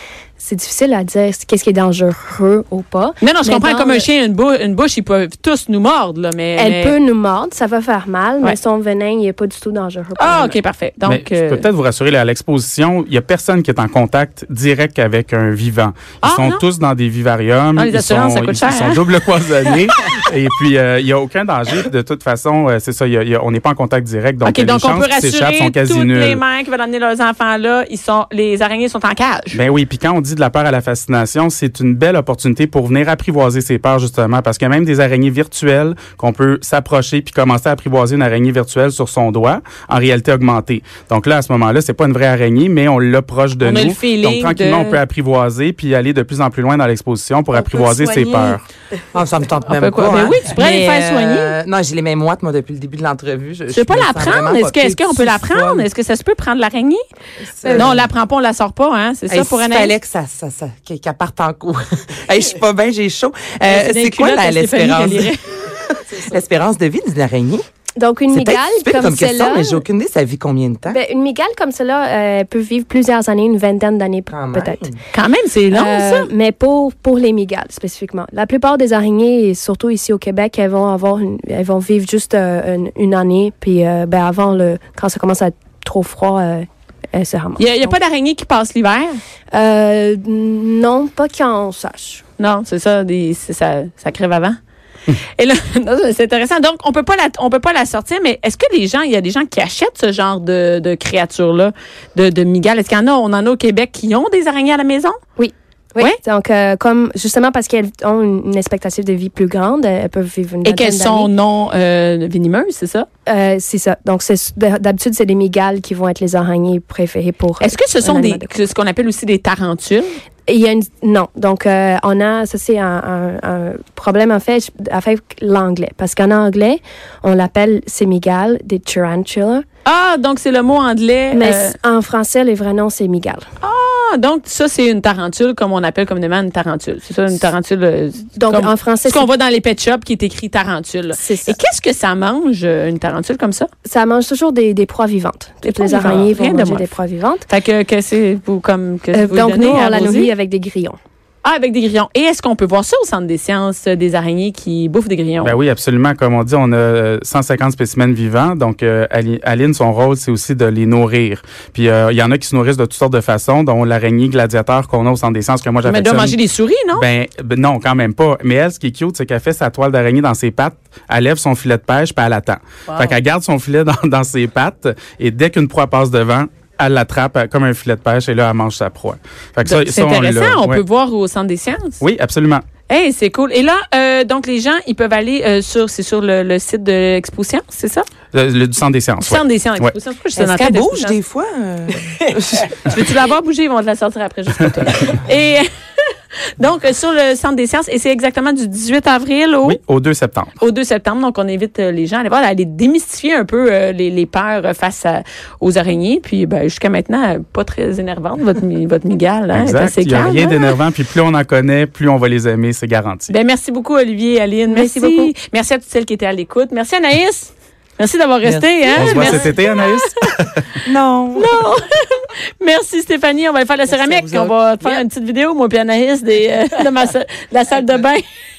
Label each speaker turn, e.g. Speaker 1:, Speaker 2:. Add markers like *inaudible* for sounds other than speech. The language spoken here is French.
Speaker 1: C'est difficile à dire c'est- qu'est-ce qui est dangereux ou pas.
Speaker 2: Non, non, je
Speaker 1: Mais
Speaker 2: comprends.
Speaker 1: dans
Speaker 2: Comme
Speaker 1: le-
Speaker 2: un chien, une, bou- une bouche, ils peuvent tous nous mordre, là, mais...
Speaker 1: Elle
Speaker 2: mais-
Speaker 1: peut nous mordre, ça va faire mal,
Speaker 2: Ouais.
Speaker 1: mais son venin, il n'est pas du tout dangereux.
Speaker 2: Ah, OK, parfait.
Speaker 3: Mais
Speaker 2: Donc,
Speaker 3: je
Speaker 2: euh,
Speaker 3: peux peut-être vous rassurer, là, à l'exposition, il n'y a personne qui est en contact direct avec un vivant. Ils
Speaker 2: Ah,
Speaker 3: sont
Speaker 2: non?
Speaker 3: tous dans des vivariums.
Speaker 2: Ah, les
Speaker 3: ils
Speaker 2: assurances,
Speaker 3: sont,
Speaker 2: ça coûte
Speaker 3: ils-
Speaker 2: cher,
Speaker 3: ils sont
Speaker 2: hein? *laughs*
Speaker 3: double cloisonnés. et puis, euh, il n'y a aucun danger. De toute façon, euh, c'est ça, il y a- il y a- on n'est pas en contact direct. Donc,
Speaker 2: OK,
Speaker 3: les
Speaker 2: donc on
Speaker 3: chances
Speaker 2: peut
Speaker 3: qu'ils s'échappent
Speaker 2: rassurer
Speaker 3: sont quasi
Speaker 2: toutes les
Speaker 3: nulles.
Speaker 2: mères qui veulent emmener leurs enfants là, ils sont, les araignées sont en cage.
Speaker 3: Ben oui, puis quand on dit de la peur à la fascination, c'est une belle opportunité pour venir apprivoiser ses peurs justement, parce que même des araignées virtuelles qu'on peut s'approcher puis commencer à apprivoiser une araignée virtuelle sur son doigt, en réalité augmentée. Donc là, à ce moment-là, c'est pas une vraie araignée, mais on l'approche de
Speaker 2: On a
Speaker 3: nous.
Speaker 2: le feeling
Speaker 3: Donc tranquillement,
Speaker 2: de-
Speaker 3: on peut apprivoiser puis aller de plus en plus loin dans l'exposition pour
Speaker 4: On peut
Speaker 3: apprivoiser ses
Speaker 4: soigner.
Speaker 3: peurs.
Speaker 4: Ah, ça me tente
Speaker 2: peut
Speaker 4: même
Speaker 2: quoi?
Speaker 4: pas.
Speaker 2: Ben
Speaker 4: hein.
Speaker 2: oui, tu pourrais les
Speaker 4: Mais,
Speaker 2: faire soigner.
Speaker 4: euh, non, j'ai les mêmes moites, moi, depuis le début de l'entrevue. Je,
Speaker 2: Je peux pas l'apprendre. Est-ce que- est-ce qu'on peut l'apprendre? Est-ce que ça se peut prendre l'araignée? Euh, Non, on l'apprend pas, on la sort pas, hein. C'est ça pour
Speaker 4: un
Speaker 2: un
Speaker 4: Euh, fallait que ça, ça, ça, qu'elle qu'elle parte en cours. *laughs* hey, je suis pas bien, j'ai chaud. Euh, c'est quoi la- l'espérance? *laughs* L'espérance de vie d'une araignée?
Speaker 1: Donc, une
Speaker 4: C'est peut-être
Speaker 1: migale
Speaker 4: stupide
Speaker 1: comme,
Speaker 4: comme question,
Speaker 1: celle-là.
Speaker 4: mais j'ai aucune idée, ça vit combien de temps?
Speaker 1: ben, une migale comme celle-là euh, peut vivre plusieurs années, une vingtaine d'années
Speaker 4: Quand même.
Speaker 1: peut-être.
Speaker 2: Quand même, c'est long,
Speaker 1: Euh,
Speaker 2: ça.
Speaker 1: Mais pour, pour les migales spécifiquement. La plupart des araignées, et surtout ici au Québec, elles vont, avoir une- elles vont vivre juste euh, une, une année. Puis euh, ben, avant, le, quand ça commence à être trop froid, euh, elles se ramassent.
Speaker 2: Il n'y a,
Speaker 1: Donc,
Speaker 2: pas d'araignée qui passe l'hiver?
Speaker 1: euh, non, pas qu'on sache.
Speaker 2: Non, c'est ça, des, c'est ça, ça crève *laughs* avant. Et là, non, c'est intéressant. Donc, on peut pas la, on peut pas la sortir, mais est-ce que les gens, il y a des gens qui achètent ce genre de, de créatures-là, de, de migales? Est-ce qu'il y en a, on en a au Québec qui ont des araignées à la maison?
Speaker 1: Oui.
Speaker 2: Ouais.
Speaker 1: Donc, euh, comme justement parce qu'elles ont une, une expectative de vie plus grande, elles peuvent vivre une
Speaker 2: Et
Speaker 1: vingtaine
Speaker 2: qu'elles sont
Speaker 1: d'années.
Speaker 2: non euh, venimeuses, c'est ça?
Speaker 1: Euh, c'est ça. Donc, c'est- d'habitude, c'est les migales qui vont être les araignées préférées pour. euh,
Speaker 2: Est-ce que ce sont
Speaker 1: Un
Speaker 2: des,
Speaker 1: animal de
Speaker 2: ce qu'on appelle aussi des tarentules?
Speaker 1: Il y a une- non. Donc, euh, on a, ça c'est un, un- un problème en fait je- avec l'anglais. Parce qu'en anglais, on l'appelle sémigale, des tarantulas.
Speaker 2: Ah, donc c'est le mot anglais.
Speaker 1: Mais
Speaker 2: euh,
Speaker 1: en français, les vrais noms, c'est migale.
Speaker 2: ah, donc ça, c'est une tarentule, comme on appelle communément une tarentule. C'est ça, une tarentule. euh,
Speaker 1: Donc,
Speaker 2: Comme-
Speaker 1: en français,
Speaker 2: ce
Speaker 1: c'est
Speaker 2: qu'on voit dans les pet shops qui est écrit tarentule.
Speaker 1: c'est ça.
Speaker 2: Et qu'est-ce que ça mange, euh, une tarentule comme ça?
Speaker 1: Ça mange toujours des, des proies vivantes.
Speaker 2: Des
Speaker 1: Toutes
Speaker 2: proies
Speaker 1: les araignées
Speaker 2: vivantes. Rien
Speaker 1: vont
Speaker 2: de
Speaker 1: manger
Speaker 2: moins.
Speaker 1: des proies vivantes.
Speaker 2: Fait que, que c'est vous comme que
Speaker 1: Euh,
Speaker 2: vous
Speaker 1: donc,
Speaker 2: donnez
Speaker 1: nous,
Speaker 2: à
Speaker 1: on la
Speaker 2: Rosie?
Speaker 1: nourrit avec des grillons.
Speaker 2: Ah, avec des grillons. Et est-ce qu'on peut voir ça au centre des sciences euh, des araignées qui bouffent des grillons
Speaker 3: Ben oui, absolument. Comme on dit, on a euh, 150 spécimens vivants. Donc, euh, Ali- Aline, son rôle, c'est aussi de les nourrir. Puis, euh, il y en a qui se nourrissent de toutes sortes de façons, dont l'araignée gladiateur qu'on a au centre des sciences que moi,
Speaker 2: Mais elle doit
Speaker 3: j'affectionne
Speaker 2: manger des souris, non
Speaker 3: Ben, ben non, quand même pas. Mais elle, ce qui est cute, c'est qu'elle fait sa toile d'araignée dans ses pattes, elle lève son filet de pêche, puis elle attend.
Speaker 2: Wow.
Speaker 3: Fait qu'elle garde son filet dans, dans ses pattes, et dès qu'une proie passe devant, elle l'attrape euh, comme un filet de pêche, et là, elle mange sa proie. Fait que ça,
Speaker 2: Donc, Ben, C'est
Speaker 3: ça, on l'a,
Speaker 2: intéressant, on,
Speaker 3: ouais.
Speaker 2: peut voir au centre des sciences.
Speaker 3: Oui, absolument.
Speaker 2: Hey, c'est cool. Et là, euh, donc les gens, ils peuvent aller euh, sur, c'est sur le, le site de l'exposition, c'est ça
Speaker 3: Le, le- du centre des
Speaker 2: Du
Speaker 3: sciences, ouais.
Speaker 2: centre des sciences.
Speaker 3: Ouais.
Speaker 2: Exposition. Pourquoi je suis dans
Speaker 4: Est-ce
Speaker 2: la
Speaker 4: qu'elle
Speaker 2: tête
Speaker 4: bouge
Speaker 2: d'exposition?
Speaker 4: des fois? euh?
Speaker 2: Tu Veux-tu la voir bouger Ils vont te la sortir après juste
Speaker 3: *laughs*
Speaker 2: pour toi. Et *laughs* donc euh, sur le centre des sciences, et c'est exactement du 18 avril au
Speaker 3: Oui, au 2 septembre.
Speaker 2: au 2 septembre. Donc, on invite euh, les gens à aller voir, à aller démystifier un peu euh, les, les peurs euh, face à- aux araignées. Puis, ben, jusqu'à maintenant, euh, pas très énervante, votre, mi- votre migale. Hein, est
Speaker 3: Exact.
Speaker 2: assez
Speaker 3: Il n'y a
Speaker 2: calme.
Speaker 3: rien
Speaker 2: hein.
Speaker 3: d'énervant. Puis plus on en connaît, plus on va les aimer, c'est garanti.
Speaker 2: Ben, merci beaucoup, Olivier et Aline.
Speaker 1: Merci beaucoup.
Speaker 2: Merci à toutes celles qui étaient à l'écoute. Merci, Anaïs. Merci d'avoir resté. Hein?
Speaker 3: On se voit
Speaker 2: Merci.
Speaker 3: cet été, Anaïs.
Speaker 4: non.
Speaker 2: Merci, Stéphanie. On va aller faire de la
Speaker 5: Merci à
Speaker 2: céramique.
Speaker 5: vous
Speaker 2: On va te faire une petite vidéo, moi, puis Anaïs, des,
Speaker 5: *laughs*
Speaker 2: euh, de, ma sa- de la salle de bain.